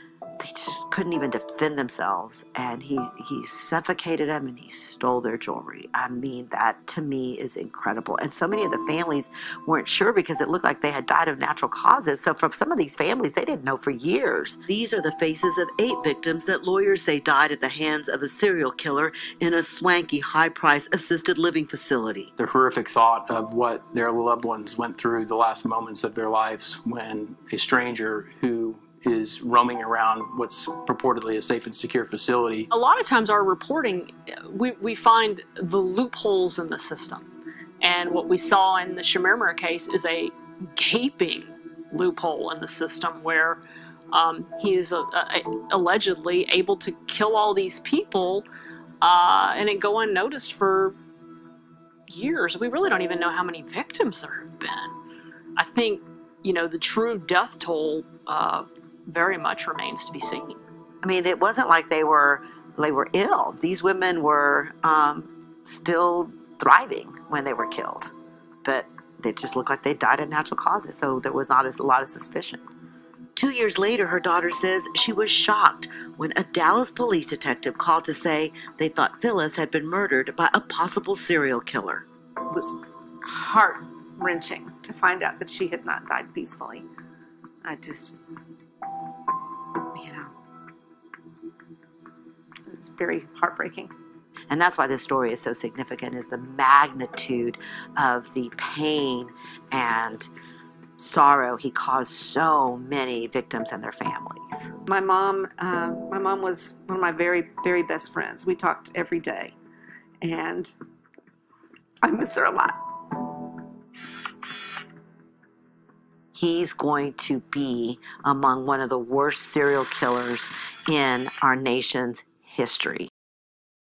they couldn't even defend themselves and he he suffocated them and he stole their jewelry. I mean that to me is incredible. And so many of the families weren't sure because it looked like they had died of natural causes. So from some of these families they didn't know for years. These are the faces of eight victims that lawyers say died at the hands of a serial killer in a swanky high price assisted living facility. The horrific thought of what their loved ones went through the last moments of their lives when a stranger who is roaming around what's purportedly a safe and secure facility. A lot of times, our reporting, we, we find the loopholes in the system. And what we saw in the Chemirmir case is a gaping loophole in the system where um, he is uh, uh, allegedly able to kill all these people uh, and it go unnoticed for years. We really don't even know how many victims there have been. I think, you know, the true death toll uh, very much remains to be seen. I mean, it wasn't like they were they were ill. These women were um, still thriving when they were killed, but they just looked like they died of natural causes. So there was not a lot of suspicion. Two years later, her daughter says she was shocked when a Dallas police detective called to say they thought Phyllis had been murdered by a possible serial killer. It was heart wrenching to find out that she had not died peacefully. I just it's very heartbreaking. And that's why this story is so significant is the magnitude of the pain and sorrow he caused so many victims and their families. My mom, uh, my mom was one of my very, very best friends. We talked every day, and I miss her a lot. He's going to be among one of the worst serial killers in our nation's history.